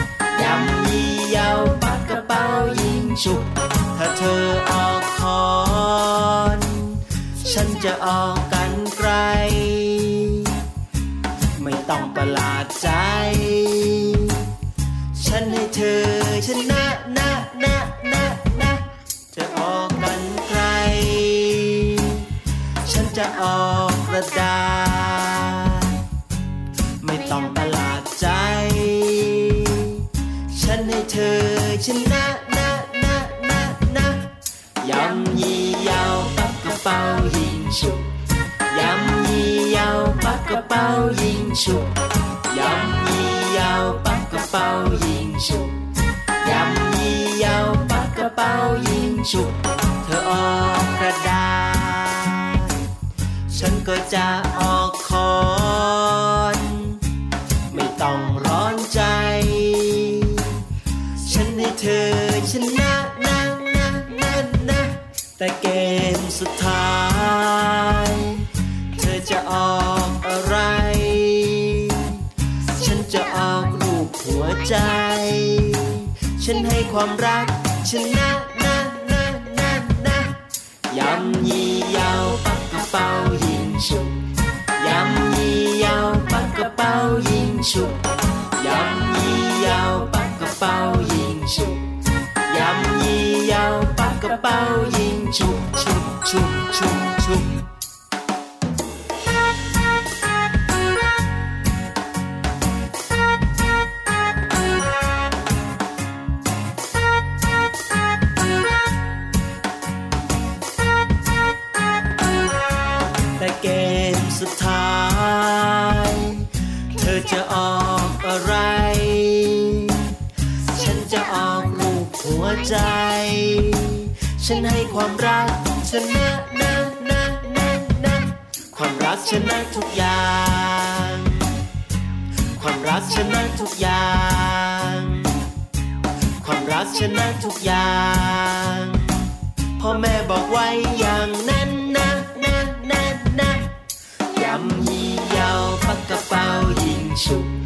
ยำยี่ยาวปักกระเป๋ายิงฉุบถ้าเธอออกคอนฉันจะออกกันไกล ไม่ต้องประหลาดใจ ฉันให้เธอชนะนะนะนะนะจะออกกันไกล ฉันจะออกกระดาษ ไม่ต้องประหลาดใจ ฉันให้เธอชนะนะนะนะนะยำยี่ยาวปักกระเป๋ายิงฉุบยำยี่ยาวปักกระเป๋ายิงฉุบยำยี่ยาวปักกระเป๋ายิงฉุบยำยี่ยาวปักกระเป๋ายิงฉุบเธอออกกระดาษ ฉันก็จะออกคอน ไม่ต้องร้อนใจ ฉันให้เธอชนะนะนะนะนะแต่เกมสุดท้าย เธอจะออกอะไร ฉันจะออกรูปหัวใจ ฉันให้ความรักชนะนะนะนะนะ ยำยี่ยาวปักกระเป๋ายิงฉุบยำยี่ยาวปักกระเป๋ายิงฉุบยำยี่ยาวปักกระเป๋ายิงฉุบยำยี่ยาวปักกระเป๋ายิงฉุบฉุบฉุบฉุบฉุบ แต่เกมสุดท้าย เธอจะออกอะไร ฉันจะออกรูปหัวใจ ฉันให้ความรักชนะนะนะนะนะความรักชนะทุกอย่าง ความรักชนะทุกอย่าง ความรักชนะทุกอย่าง พ่อแม่บอกไว้อย่างนั้นนะนะนะนะยำยี่ยาวปักกระเป๋ายิงฉุบ